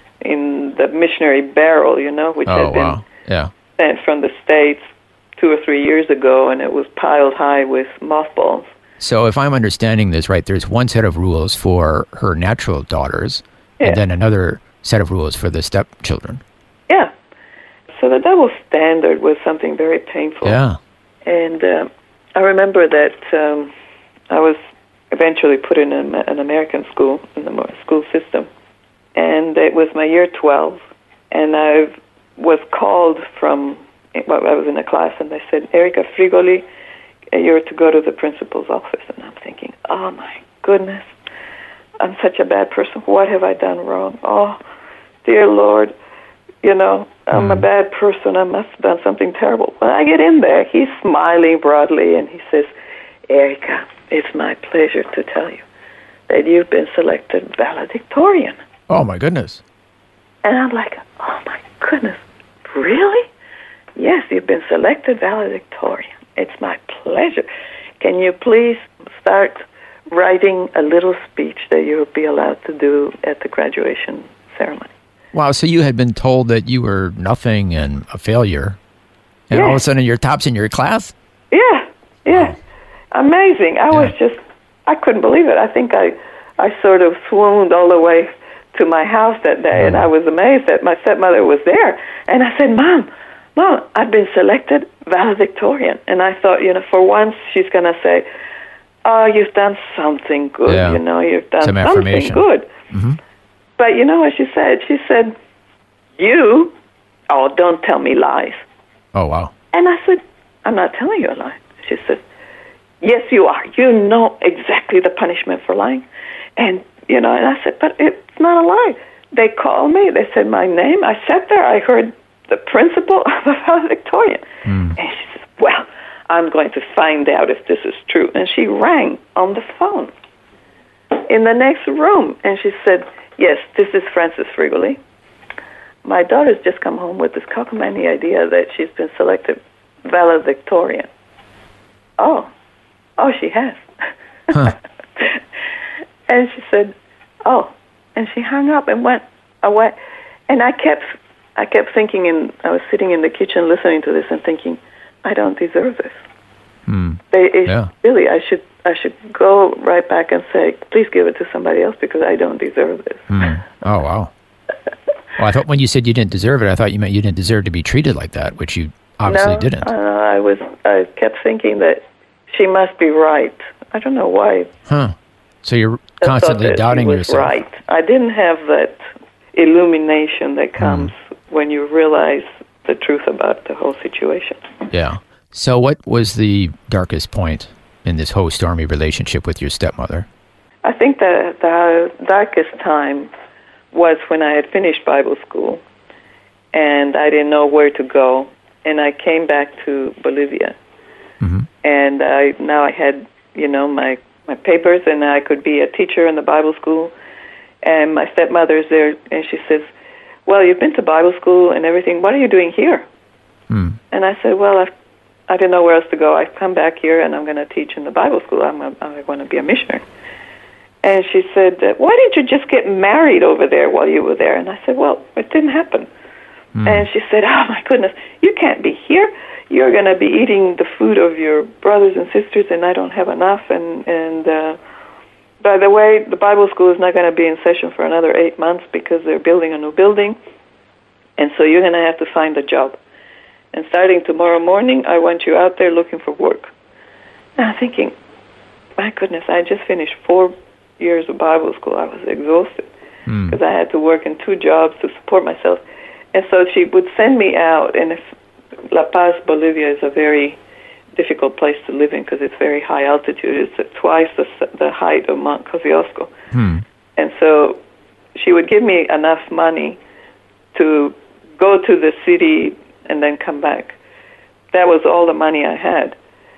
in the missionary barrel, you know, which Oh, had been wow. Yeah. sent from the states two or three years ago, and it was piled high with mothballs. So if I'm understanding this right, there's one set of rules for her natural daughters Yeah. and then another set of rules for the stepchildren. Yeah. So the double standard was something very painful. Yeah. And uh, I remember that um, I was eventually put in a, an American school in the school system, and it was my year 12, and I was called from. Well, I was in a class, and they said, "Erica Frigoli, uh, you're to go to the principal's office." And I'm thinking, "Oh my goodness, I'm such a bad person. What have I done wrong? Oh, dear Lord." you know, I'm a hmm. bad person. I must have done something terrible. When I get in there, he's smiling broadly and he says, Erica, it's my pleasure to tell you that you've been selected valedictorian. Oh my goodness. And I'm like, oh my goodness, really? Yes, you've been selected valedictorian. It's my pleasure. Can you please start writing a little speech that you'll be allowed to do at the graduation ceremony? Wow. So you had been told that you were nothing and a failure, and all of a sudden you're tops in your class. Yeah, yeah, amazing. I was just, I couldn't believe it. I think I, I sort of swooned all the way to my house that day, and I mm-hmm. was amazed that my stepmother was there. And I said, "Mom, Mom, I've been selected valedictorian." And I thought, you know, for once she's going to say, "Oh, you've done something good. Yeah. You know, you've done Some something good." Mm-hmm. But you know what she said? She said, "You, oh, don't tell me lies." Oh wow. And I said, I'm not telling you a lie. She said, Yes, you are. You know exactly the punishment for lying. And, you know, and I said, But it's not a lie. They called me. They said my name. I sat there. I heard the principal of the valedictorian. Hmm. And she said, Well, I'm going to find out if this is true. And she rang on the phone in the next room. And she said, Yes, this is Frances Frigoli. My daughter's just come home with this cockamamie idea that she's been selected valedictorian. Oh, oh, she has. and she said, "Oh," and she hung up and went away. And I kept, I kept thinking, and I was sitting in the kitchen listening to this and thinking, I don't deserve this. They, it, Yeah. Really, I should, I should go right back and say, please give it to somebody else because I don't deserve this. Oh wow. Well, I thought when you said you didn't deserve it, I thought you meant you didn't deserve to be treated like that, which you obviously no, didn't. Uh, I was. I kept thinking that she must be right. I don't know why. Huh. So you're constantly doubting yourself. Right. I didn't have that illumination that Hmm. comes when you realize the truth about the whole situation. Yeah. So what was the darkest point in this whole stormy relationship with your stepmother? I think the the darkest time was when I had finished Bible school, and I didn't know where to go. and I came back to Bolivia. And I now I had you know my my papers, and I could be a teacher in the Bible school. And my stepmother's there, and she says, "Well, you've been to Bible school and everything. What are you doing here?" Hmm. And I said, "Well, I've, I didn't know where else to go. I've come back here, and I'm going to teach in the Bible school. I'm a, I want to be a missionary." And she said, "Why didn't you just get married over there while you were there?" And I said, "Well, it didn't happen." Hmm. And she said, "Oh my goodness, you can't be here. You're going to be eating the food of your brothers and sisters, and I don't have enough." And and uh, by the way, the Bible school is not going to be in session for another eight months because they're building a new building, and so you're going to have to find a job. And starting tomorrow morning, I want you out there looking for work. And I'm thinking, my goodness, I just finished four years of Bible school. I was exhausted because I had to work in two jobs to support myself. And so she would send me out, and if La Paz, Bolivia is a very difficult place to live in because it's very high altitude. It's twice the, the height of Mount Kosciuszko. And so she would give me enough money to go to the city and then come back. That was all the money I had.